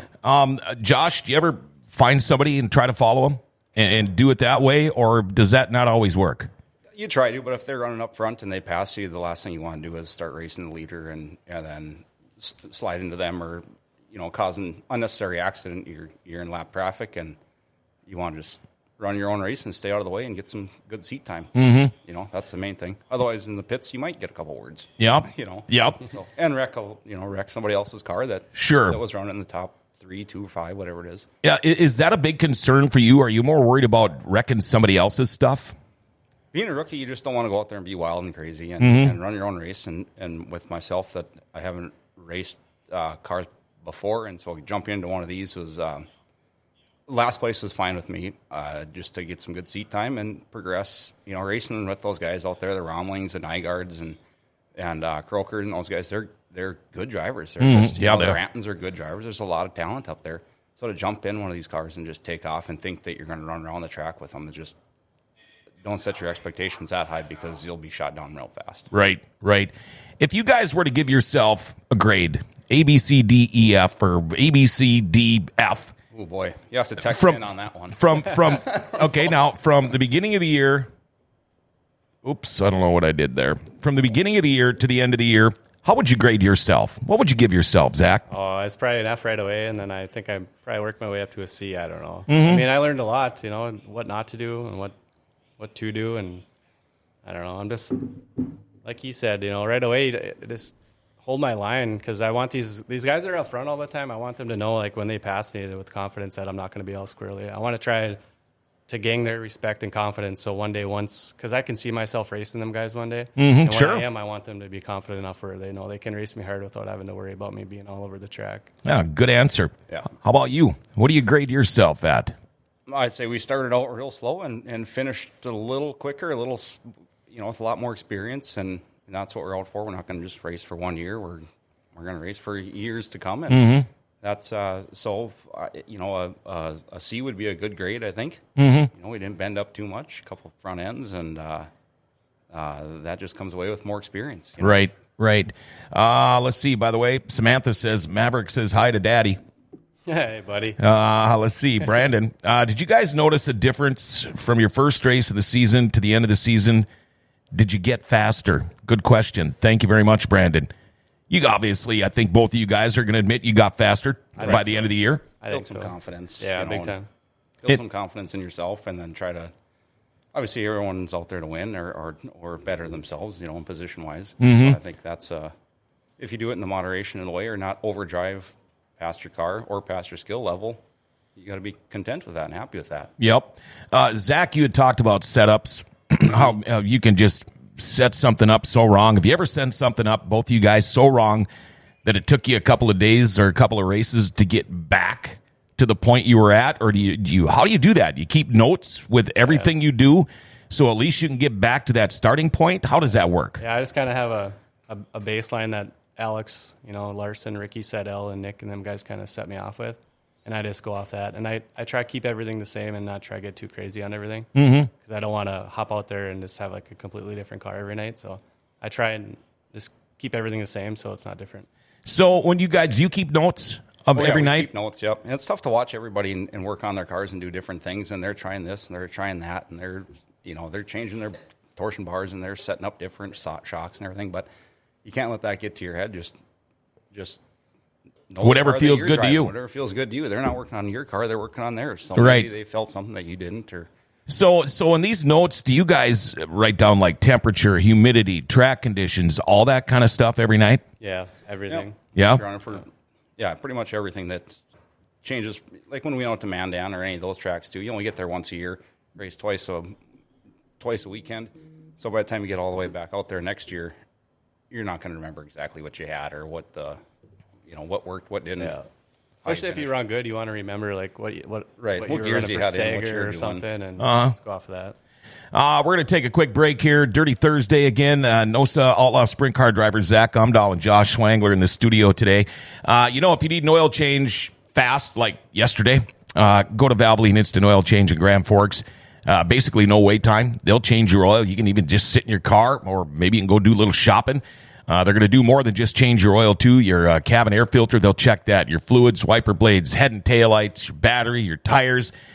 Um, uh, Josh, do you ever find somebody and try to follow them and, and do it that way, or does that not always work? You try to, but if they're running up front and they pass you, the last thing you want to do is start racing the leader and, and then s- slide into them or you know causing unnecessary accident. You're you're in lap traffic and you want to just run your own race and stay out of the way and get some good seat time. Mm-hmm. You know that's the main thing. Otherwise, in the pits, you might get a couple words. Yep. You know. Yep. So and wreck a, you know wreck somebody else's car that Sure. that was running in the top three, two, five, whatever it is. Yeah. i- Is that a big concern for you? Are you more worried about wrecking somebody else's stuff? being a rookie, you just don't want to go out there and be wild and crazy and, Mm-hmm. and run your own race. And, and with myself, that I haven't raced uh, cars before, and so jumping into one of these was um, last place was fine with me, uh, just to get some good seat time and progress. You know, racing with those guys out there, the Romlings and Nygaards and and uh, Croker and those guys, they're they're good drivers. They're just, you Mm-hmm. Yeah, know, they the are. Ramptons are good drivers. There's a lot of talent up there. So to jump in one of these cars and just take off and think that you're going to run around the track with them is just don't set your expectations that high because you'll be shot down real fast. Right. Right. If you guys were to give yourself a grade, A, B, C, D, E, F, or A, B, C, D, F, Oh boy, you have to text in on that one. From from okay, now from the beginning of the year. Oops, I don't know what I did there. From the beginning of the year to the end of the year, how would you grade yourself? What would you give yourself, Zach? Oh, it's probably an F right away, and then I think I probably worked my way up to a C. I don't know. I mean, I learned a lot, you know, and what not to do and what what to do, and I don't know. I'm just like he said, you know, right away, I just hold my line because I want these these guys that are out front all the time. I want them to know, like when they pass me, with confidence that I'm not going to be all squirrely. I want to try to gain their respect and confidence. So one day, once because I can see myself racing them guys one day. Mm-hmm, and when sure. I am, I want them to be confident enough where they know they can race me hard without having to worry about me being all over the track. Yeah, Ah, good answer. Yeah. How about you? What do you grade yourself at? I'd say we started out real slow and, and finished a little quicker, a little, s- you know, with a lot more experience, and, and that's what we're out for. We're not going to just race for one year. We're we're going to race for years to come, and that's uh, so. Uh, you know, a, a, a C would be a good grade, I think. Mm-hmm. You know, we didn't bend up too much, a couple front ends, and uh, uh, that just comes away with more experience. you know. Right, right. Uh, let's see. By the way, Samantha says Maverick says hi to Daddy. hey, buddy. Uh, let's see, Brandon. Uh, did you guys notice a difference from your first race of the season to the end of the season? Did you get faster? Good question. Thank you very much, Brandon. You obviously, I think both of you guys are going to admit you got faster by the end of the year. I build think some so. confidence. Yeah, you know, big and time. Build It- some confidence in yourself, and then try to. Obviously, everyone's out there to win or or, or better themselves, you know, in position wise. I think that's uh, if you do it in the moderation of the way, or not overdrive past your car or past your skill level, you got to be content with that and happy with that. Yep. Uh, Zach, you had talked about setups, how uh, you can just set something up so wrong. Have you ever sent something up, both of you guys, so wrong that it took you a couple of days or a couple of races to get back to the point you were at? Or do you, do you how do you do that? You keep notes with everything you do so at least you can get back to that starting point? How does that work? Yeah, I just kind of have a, a, a baseline that Alex, you know, Larson, Ricky Sedell, and Nick and them guys kind of set me off with. And I just go off that. And I, I try to keep everything the same and not try to get too crazy on everything. Because I don't want to hop out there and just have like a completely different car every night. So I try and just keep everything the same so it's not different. So when you guys, do you keep notes of Oh, yeah, every we night? keep notes, yep. And it's tough to watch everybody and, and work on their cars and do different things. And they're trying this and they're trying that, and they're you know they're changing their torsion bars and they're setting up different so- shocks and everything. But you can't let that get to your head. Just just know the Whatever car that feels you're good to you. Whatever feels good to you. They're not working on your car. They're working on theirs. So Right. maybe they felt something that you didn't, or So, so in these notes, do you guys write down like temperature, humidity, track conditions, all that kind of stuff every night? Yeah, everything. Yeah. Your Honor, for yeah, pretty much everything that changes. Like when we went to Mandan or any of those tracks too, you only get there once a year, race twice a twice a weekend. So by the time you get all the way back out there next year, you're not going to remember exactly what you had or what the you know what worked, what didn't. Yeah. Especially if you run good, you want to remember like what you, what Right, what what you were gears running you for had in, what Stagger year or you won. something, and just go off of that. Uh, we're going to take a quick break here. Dirty Thursday again. Uh, NOSA Outlaw Sprint Car drivers Zach Umdahl and Josh Swangler in the studio today. Uh, you know, if you need an oil change fast, like yesterday, uh, go to Valvoline Instant Oil Change in Grand Forks. Uh, basically, no wait time. They'll change your oil. You can even just sit in your car, or maybe you can go do a little shopping. Uh, they're going to do more than just change your oil too. Your uh, cabin air filter, they'll check that. Your fluids, wiper blades, head and tail lights, your battery, your tires.